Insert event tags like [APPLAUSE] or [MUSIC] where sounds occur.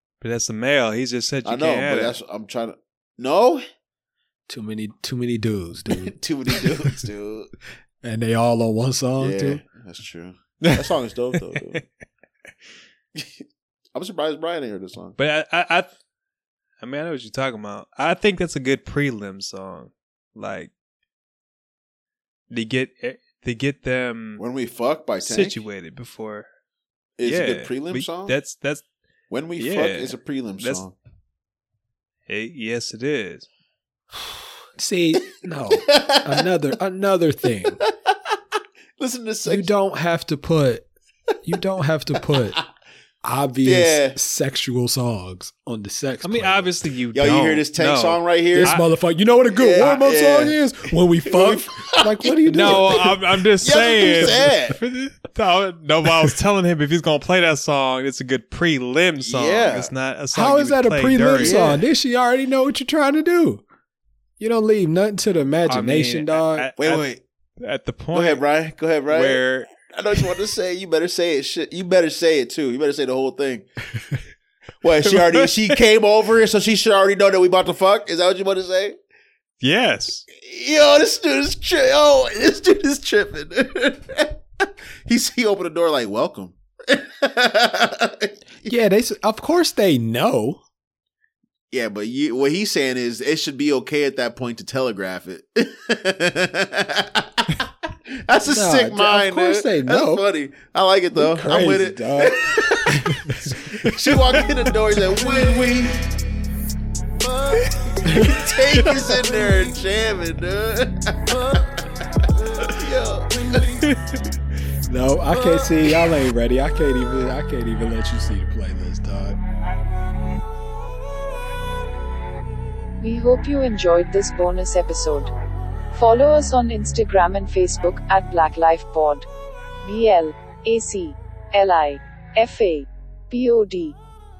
But that's the male. He just said you I know, can't. but have it. that's I'm trying to. No, [LAUGHS] too many too many dudes, dude, too many [LAUGHS] dudes, dude. and they all on one Oh, song yeah, too. that's true. [LAUGHS] That song is dope though. Dude. [LAUGHS] I'm surprised Brian ain't heard this song. But I, I, I, I mean, I know what you're talking about. I think that's a good prelim song. Like to get eh, to get them When we fuck by Tank situated before. is yeah, a good prelim we- song. That's that's when we yeah, fuck is a prelim that's- [LAUGHS] song. eh, yes, it is. See, no, another another thing. [LAUGHS] Listen to you sex. don't have to put you don't have to [LAUGHS] put obvious Yeah. sexual songs on the sex. I mean, playlist. obviously you. Yo, don't. you hear this Tank no. song right here? this motherfucker. You know what a good Yeah, warm up yeah. song is [LAUGHS] when we fuck. like, what are you doing? No, I'm, I'm [LAUGHS] just Yes, saying. [LAUGHS] that's no, no, but I was telling him if he's gonna play that song, it's a good prelim song. Yeah. It's not a song. How uh, you is would that a play prelim during. song? Then she already know what you're trying to do. You don't leave nothing to the I mean, imagination, dog. at- wait, at- wait. At the point Go ahead, Brian. Go ahead, Brian. where I know what you want to say. You better say it. Shit, you better say it too. You better say the whole thing. What she already she came over, so she should already know that we about to fuck. Is that what you want to say? Yes. Yo, this dude is tri- yo, this dude is tripping. [LAUGHS] He's he opened the door like welcome. [LAUGHS] Yeah, they s- of course they know. yeah, but you, what he's saying is it should be okay at that point to telegraph it. [LAUGHS] That's a Nah, sick of mind. course dude. they know. That's funny. I like it though. I'm with it. dog. [LAUGHS] she walked in the door and said, When we [LAUGHS] take us in there and jamming, dude. [LAUGHS] Yo. No, I can't see. Y'all ain't ready. I can't even. I can't even let you see the playlist, dog. We hope you enjoyed this bonus episode. Follow us on Instagram and Facebook at Black Life Pod. B L A C L I F A P O D.